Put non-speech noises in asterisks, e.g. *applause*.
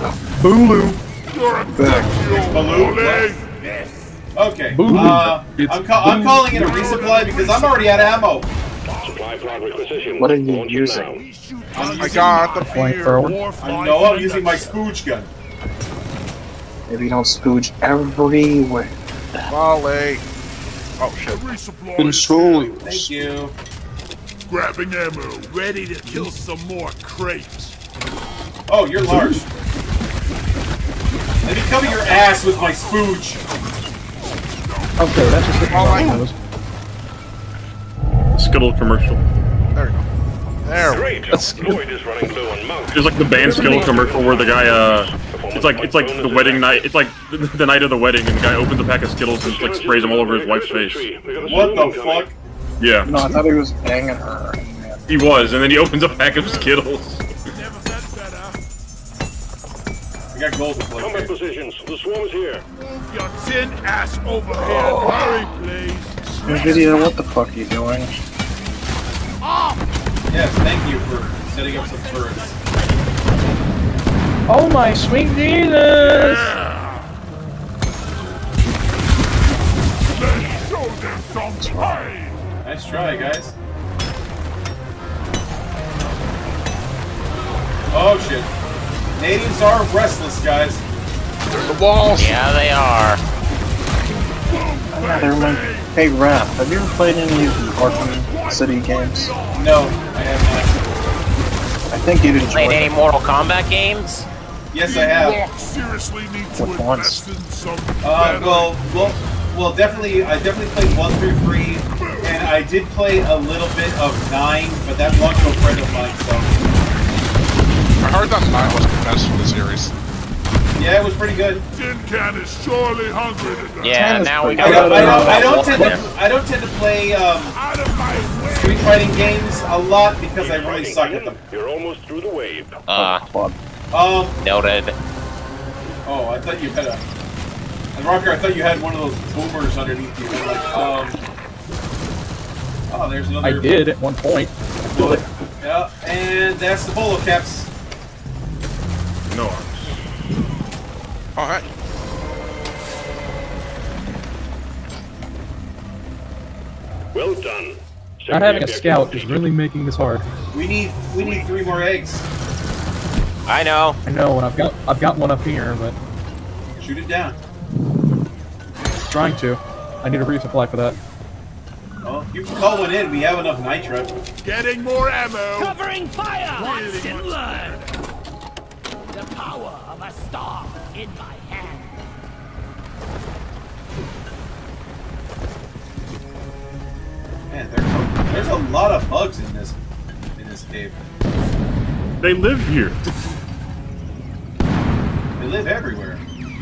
Boogaloo. You're a big Baloo, Molly! Okay, Boo. uh, It's I'm, ca- I'm calling it a resupply because I'm already out of ammo. Supply pod requisition. What are you Launching using? now. We shoot I'm I using, got the Flamethrower. fear. I know I'm using my nutshell. spooge gun. Maybe don't spooge everywhere. Molly. Oh shit. resupply. Control Thank you. Grabbing ammo, ready to kill some more crates. Oh, you're large. Let me cover your ass with my spooge. Okay, that's just Oh, I- nose. Skittle commercial. There we go. There. we Great. That's- Lloyd is running low on monks. There's like the band Skittle commercial where the guy, uh, it's like it's like the wedding night. It's like the, *laughs* the night of the wedding, and the guy opens a pack of Skittles and like sprays them all over his wife's face. What the fuck? Yeah, No, I thought he was banging her. he was, and then he opens a pack of Skittles. I got gold to Combat play. positions. The swarm is here. Move your tin ass over here. Oh. Hurry, please. Video, what the fuck are you doing? Yes, thank you for setting up some turrets. Oh my sweet Jesus! Let's show them some pain. Nice try, guys. Oh shit. Natives are restless, guys. They're the walls. Yeah, they are. Yeah, they're like, hey Wrath, have you ever played any of the Arkham City games? No, I have I think you'd enjoy Played any. Mortal Kombat games? Yes, I have. Walk seriously need to Which invest in some Uh, better- well, well, well, definitely. I definitely played one through three, and I did play a little bit of nine, but that belonged to a friend of mine. So I heard that nine was the best for the series. yeah, it was pretty good. Tin can is surely hungry today. Yeah, now we pretty I got don't, I don't, I don't tend to, I don't tend to play um, Out of my way. street fighting games a lot because I really suck at them. You're almost through the wave. Uh, Club. Um, noted. oh, I thought you had a. And Rocker, I thought you had one of those boomers underneath you. Like, um. Oh, there's another. I did at one point. bullet. Yeah, and that's the bolo caps. No arms. Oh. Well done. Not having a scout is really making this hard. We need, we need three more eggs. I know. I know, and I've got I've got one up here, but Shoot it down. trying to. I need a resupply for that. Well, you can call one in. We have enough nitro. Getting more ammo. Covering fire! Really Watch and learn! The power of a star in my hand. Man, there's a, there's a lot of bugs in this in this cave. They live here. They live everywhere.